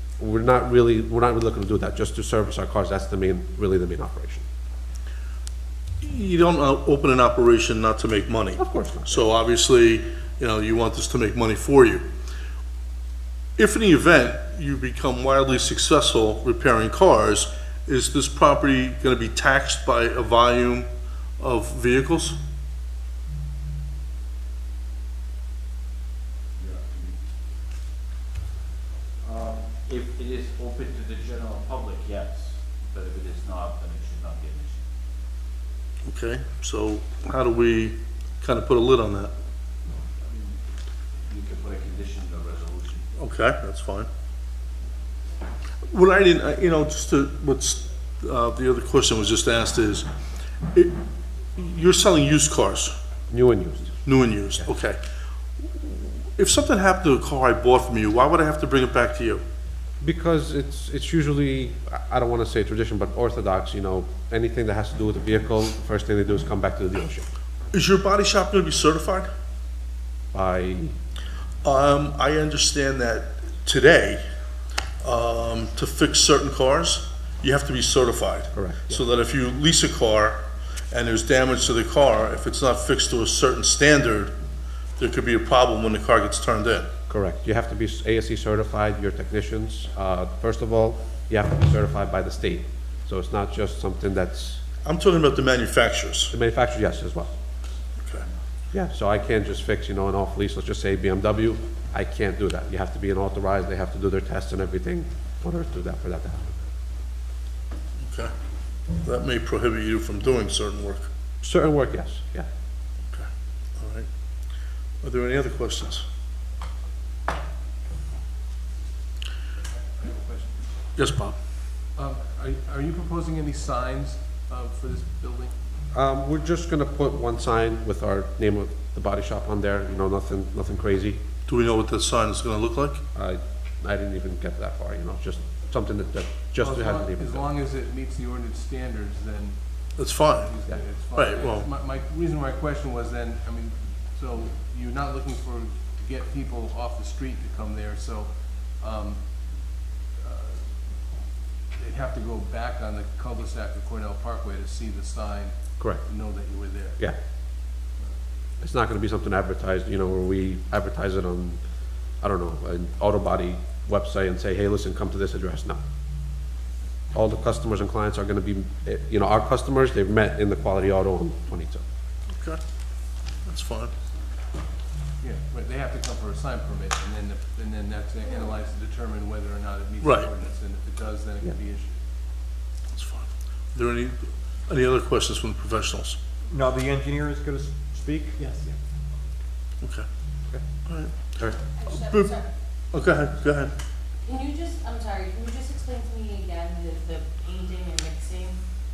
We're not really, we're not really looking to do that, just to service our cars, that's the main, really the main operation. You don't uh, open an operation not to make money. Of course not. So obviously, you know, you want this to make money for you. If in the event you become wildly successful repairing cars, is this property going to be taxed by a volume of vehicles? Um, If it is open to the general public, yes, but if it is not, then it should not be an issue. Okay, so how do we kind of put a lid on that? You can put a condition in the resolution. Okay, that's fine. What I didn't, I- you know, just to, what's, uh, the other question was just asked is, it- you're selling used cars, New and used. new and used, okay. If something happened to a car I bought from you, why would I have to bring it back to you? Because it's, it's usually, I- I don't want to say tradition, but orthodox, you know, anything that has to do with the vehicle, first thing they do is come back to the dealership. Is your body shop gonna be certified? I, Um, I understand that today, um, to fix certain cars, you have to be certified. Correct, yeah. So that if you lease a car and there's damage to the car, if it's not fixed to a certain standard, there could be a problem when the car gets turned in. correct, you have to be ASE certified, your technicians, uh, first of all, you have to be certified by the state. So it's not just something that's, I'm talking about the manufacturers. the manufacturer, yes, as well. Okay. Yeah, so I can't just fix, you know, an off-lease, let's just say BMW, I can't do that. You have to be an authorized, they have to do their tests and everything in order to do that, for that to happen. Okay. That may prohibit you from doing certain work. Certain work, yes, yeah. All right. Are there any other questions? Yes, Bob? Um, Are are you proposing any signs uh, for this building? Um, we're just gonna put one sign with our name of the body shop on there, you know, nothing, nothing crazy. Do we know what that sign is gonna look like? I, I didn't even get that far, you know, just something that, that, just As to have the long- name. of as the- long as it meets the ordinance standards, then That's fine. it's Yeah. it's fine. Right, well- My, my, reason my question was then, I mean, so you're not looking for, to get people off the street to come there, so, um, uh, they'd have to go back on the cul-de-sac of Cornell Parkway to see the sign, Correct, and know that you were there. yeah. It's not gonna be something advertised, you know, where we advertise it on, I don't know, an auto body website and say, hey, listen, come to this address, no. All the customers and clients are gonna be, eh, you know, our customers, they've met in the Quality Auto on twenty-two. Okay, that's fine. Yeah, but they have to come for a sign permit, and then, the- and then that's analyzed to determine whether or not it meets Right. the ordinance, and if it does, then it can be issued. That's fine. Are there any, any other questions from the professionals? Now, the engineer is going to speak? Yes. Okay. All right. All right. Boop. Sorry, sorry. Oh, go ahead, go ahead. Can you just, I'm sorry, can you just explain to me again the, the painting and mixing?